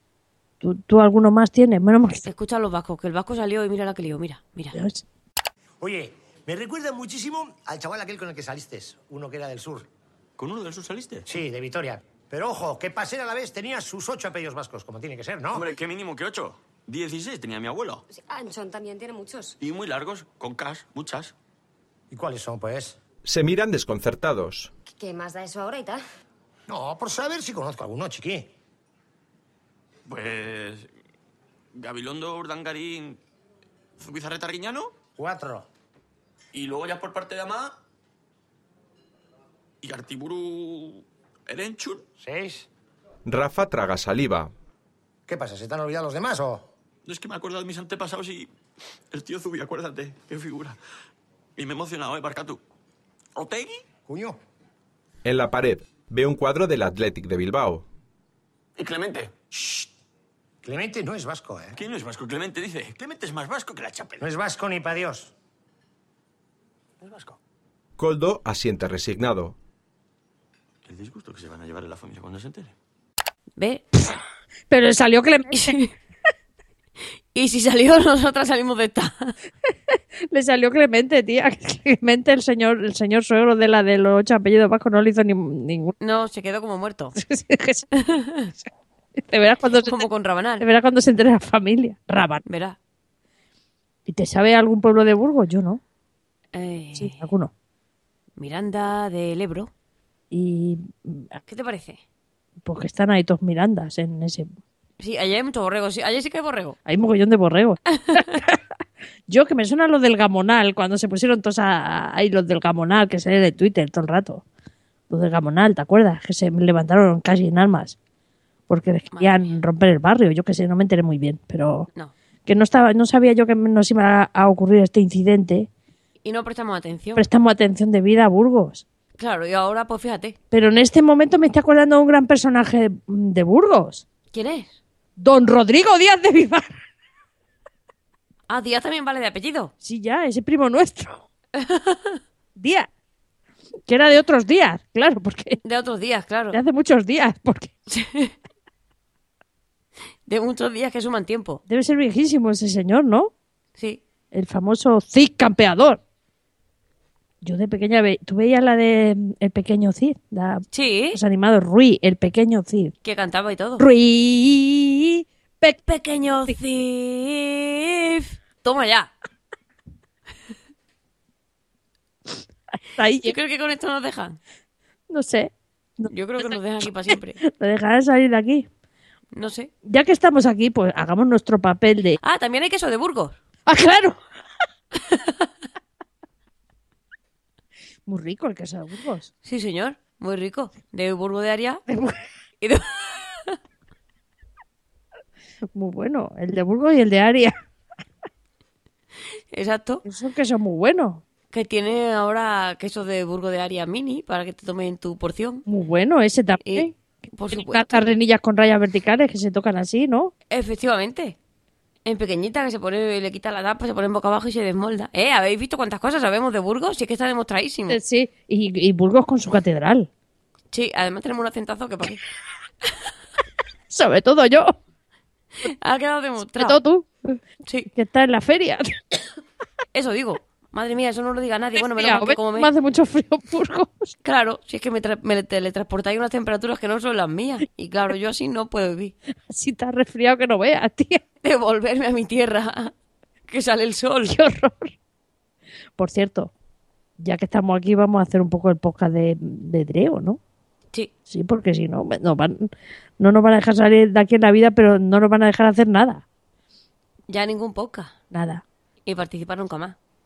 ¿Tú, tú alguno más tienes? Menos mal. que- Escucha a los vascos, que el vasco salió y mira la que lió. Mira, mira. Dios. Oye, me recuerda muchísimo al chaval aquel con el que saliste, uno que era del sur. ¿Con uno de esos saliste? Sí, de Vitoria. Pero ojo, que Pasera a la vez tenía sus ocho apellidos vascos, como tiene que ser, ¿no? Hombre, qué mínimo que ocho. Dieciséis tenía mi abuelo. Anchon ah, también tiene muchos. Y muy largos, con cas, muchas. ¿Y cuáles son, pues? Se miran desconcertados. ¿Qué más da eso ahora y tal? No, por saber si conozco alguno, chiqui. Pues... Gabilondo, Urdangarín, Zubizarreta Guiñano. Cuatro. Y luego ya por parte de Amá... Y Artiburu... Erenchur. Seis. Rafa traga saliva. ¿Qué pasa? ¿Se te han olvidado los demás o...? No es que me he acordado de mis antepasados y... El tío Zubi, acuérdate, qué figura. Y me he emocionado, ¿eh, Barcatu? ¿Otegui? Cuño. En la pared ve un cuadro del Athletic de Bilbao. Y Clemente. Shh. Clemente no es vasco, ¿eh? ¿Quién no es vasco? Clemente dice. Clemente es más vasco que la chapela. No es vasco ni para Dios. No es vasco. Coldo asiente resignado. El disgusto que se van a llevar en la familia cuando se entere. ¿Ve? Pero le salió Clemente, Y si salió, nosotras salimos de esta. le salió Clemente, tía. Clemente, el señor, el señor suegro de la de los ocho apellidos vascos, no le hizo ni, ningún. No, se quedó como muerto. Te verás cuando se, Como con te Rabanal. verás cuando se entere la familia. Raban. Verá. ¿Y te sabe algún pueblo de Burgos? Yo no. Eh, Sí, alguno. Miranda del Ebro. Y mm, ¿Qué te parece? porque están ahí dos Mirandas en ese. Sí, allí hay mucho borrego. Sí, allí sí que hay borrego. Hay mogollón de borregos. Yo que me suena lo del Gamonal, cuando se pusieron todos a- ahí los del Gamonal, que sale de Twitter todo el rato. Los del Gamonal, ¿te acuerdas? Que se levantaron casi en armas. Porque les Madre querían romper el barrio. Yo que sé, no me enteré muy bien, pero No. que no, estaba, no sabía yo que nos iba a- a ocurrir este incidente. Y no prestamos atención. Prestamos atención de vida a Burgos. Claro, y ahora, pues fíjate. Pero en este momento me estoy acordando de un gran personaje mm, de Burgos. ¿Quién es? Don Rodrigo Díaz de Vivar. Ah, Díaz también vale de apellido. Sí, ya, ese primo nuestro. Díaz. Que era de otros días, claro, porque De otros días, claro. de hace muchos días, porque De muchos días que suman tiempo. debe ser viejísimo ese señor, ¿no? Sí. El famoso Cid campeador. Yo de pequeña ve- tú veías la de mm, El pequeño Cid, la Sí. los animados Rui, el pequeño Cid. Que cantaba y todo. Rui, pe- Oh. Pequeño Cif. Toma ya. hasta ahí Yo llega. creo que con esto nos dejan. no sé, Yo creo que nos dejan aquí para siempre. lo dejarán salir de aquí. No sé. Ya que estamos aquí, pues hagamos nuestro papel de Ah, también hay queso de Burgos. ¡Ah, claro! Muy rico el queso de Burgos. Sí, señor. Muy rico. De Burgo de Aria. Y de- Muy bueno. El de Burgos y el de Aria. Exacto. Es un queso muy bueno. Que tiene ahora queso de Burgo de Aria mini para que te tomen tu porción. Muy bueno ese Y, también. por Tiene supuesto. Unas carrenillas con rayas verticales que se tocan así, ¿no? Efectivamente. En pequeñita que se pone, le quita la tapa, se pone boca abajo y se desmolda. ¿Eh? ¿Habéis visto cuántas cosas sabemos de Burgos? Sí que está demostradísimo. Eh, Sí. Y, y Burgos con su catedral. Sí, además tenemos un acentazo que para qué. Sobre todo yo. Ha Sobre todo quedado demostrado. tú, Sí, que estás en la feria. eso digo. Madre mía, eso no lo diga nadie. Bueno, menos Mira, mal que ves, como me... me hace mucho frío en Burgos. Claro, si es que me, tra- me teletransportáis a unas temperaturas que no son las mías. Y claro, yo así no puedo vivir. Así estás resfriado que no veas, tía. Devolverme a mi tierra, que sale el sol. ¡Qué horror! Por cierto, ya que estamos aquí, vamos a hacer un poco el podcast de, de Dreo, ¿no? Sí, Sí, porque si no, no, van- no nos van a dejar salir de aquí en la vida, pero no nos van a dejar hacer nada. ya ningún podcast. Nada. Y participar nunca más.